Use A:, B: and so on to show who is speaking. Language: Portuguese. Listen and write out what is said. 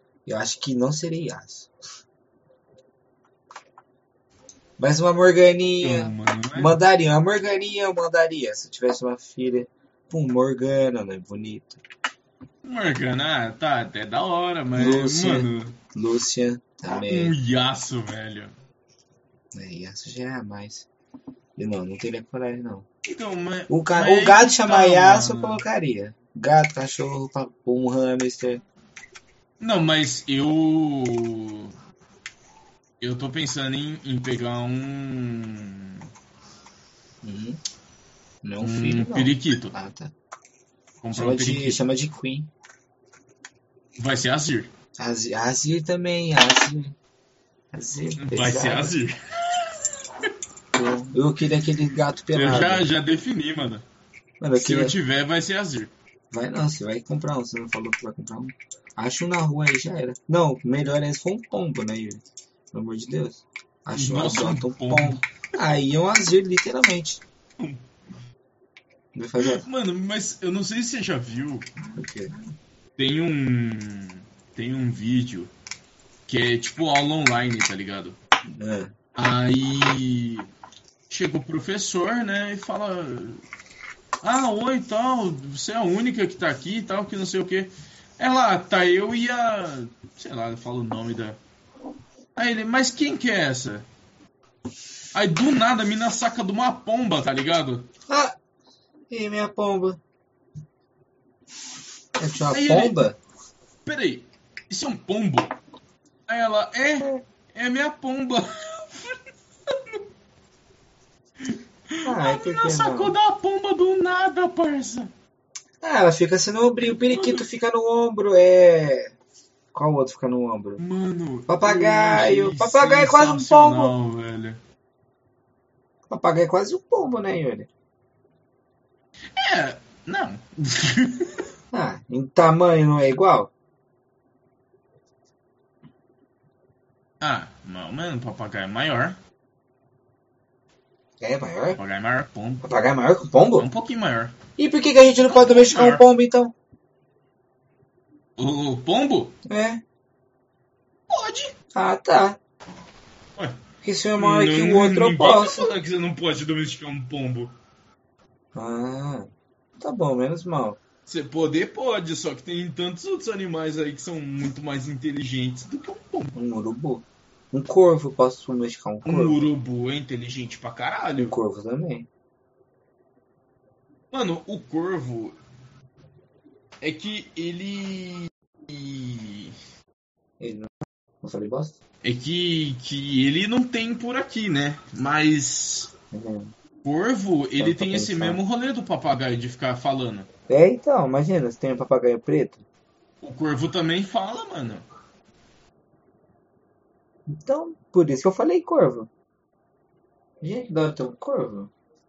A: eu acho que não seria Yasuo. Mais uma
B: Não,
A: Morganinha.
B: mano, não é?
A: Mandaria, uma Morganinha eu mandaria. Se eu tivesse uma filha. Pum, Morgana, né? Bonito.
B: Morgana, ah, tá até da hora, mas,
A: Lúcia.
B: mano,
A: Lúcia
B: um
A: também.
B: iaço, velho.
A: É, Yasuo já é mais. E não, não teria coragem, não.
B: Então, mas.
A: O, ca...
B: mas
A: o gato
B: tá,
A: chamar Yasuo eu
B: mano.
A: colocaria. Gato, cachorro, pa- um hamster.
B: Não, mas eu. Eu tô pensando em, em pegar um.
A: Uhum. Não é um
B: Um
A: filho, não.
B: periquito.
A: Ah, tá.
B: Comprar
A: Chama
B: um
A: de,
B: periquito.
A: chama de Queen.
B: Vai ser Azir.
A: Azir, Azir também, Azir. Azir,
B: Vai ser
A: pesado.
B: Azir.
A: Eu, eu queria aquele gato
B: Eu
A: pelado.
B: já, já defini, mano.
A: Mano, eu
B: Se eu
A: queria...
B: tiver, vai ser Azir.
A: Vai não, você vai comprar um. Você não falou que vai comprar um? Acha um na rua aí, já era. Não, melhor é se for um pombo, né, Yuri? Pelo amor de Deus. Acha um
B: Nossa, um
A: adota um
B: pombo.
A: pombo. Aí é um Azir, literalmente.
B: Hum.
A: Vai fazer
B: Mano, mas eu não sei se você já viu.
A: o quê?
B: Tem um. Tem um vídeo que é tipo aula online, tá ligado?
A: Ah,
B: Aí chega o professor, né, e fala: Ah, oi, tal, você é a única que tá aqui e tal, que não sei o quê. É lá, tá eu e a. Sei lá, fala o nome da. Aí ele, mas quem que é essa? Aí do nada a mina saca de uma pomba, tá ligado?
A: Ah, e minha pomba? Eu tinha É tipo uma
B: Aí ele-
A: pomba?
B: Peraí, isso é um pombo? Aí ela, é, é a minha pomba.
A: Ah,
B: A
A: e por
B: mina
A: que
B: sacou
A: Ah, é não?
B: da pomba do nada, parça.
A: Ah, ela fica assim no ombro. O periquito fica no ombro, é... Qual outro fica no ombro?
B: Mano,
A: Papagaio.
B: eu achei
A: Papagaio é quase um
B: sensacional, velho.
A: Papagaio é quase um pombo, né, Yuri?
B: É, não.
A: Ah, em tamanho não é igual?
B: ah, não, mano, papagaio é maior.
A: É maior?
B: Papagaio é maior, pombo.
A: Papagaio é maior que o
B: É
A: pombo?
B: um pouquinho maior.
A: E por que, que a gente não pode domesticar um
B: Maior.
A: pombo, então?
B: O, o pombo?
A: É.
B: Pode.
A: Ah, tá.
B: Ué.
A: Porque se um é maior que o
B: Não,
A: outro, eu
B: ninguém tá
A: posso.
B: falando que você não pode domesticar um pombo.
A: Ah, tá bom, menos mal.
B: Você poder, pode, só que tem tantos outros animais aí que são muito mais inteligentes do que um pombo.
A: Um urubu. Um corvo, posso domesticar um
B: Um
A: corvo?
B: urubu é inteligente pra
A: Um
B: caralho.
A: corvo também.
B: Mano, o corvo é que ele.
A: Ele não... Não falei bosta?
B: É que, que ele não tem por aqui, né? Mas
A: Não.
B: corvo, ele
A: Só pra
B: tem esse
A: pensar.
B: mesmo rolê do papagaio de ficar falando.
A: É, então, imagina, se tem um papagaio preto.
B: O corvo também fala, mano.
A: Então, por isso que eu falei corvo. Gente, dá até um corvo.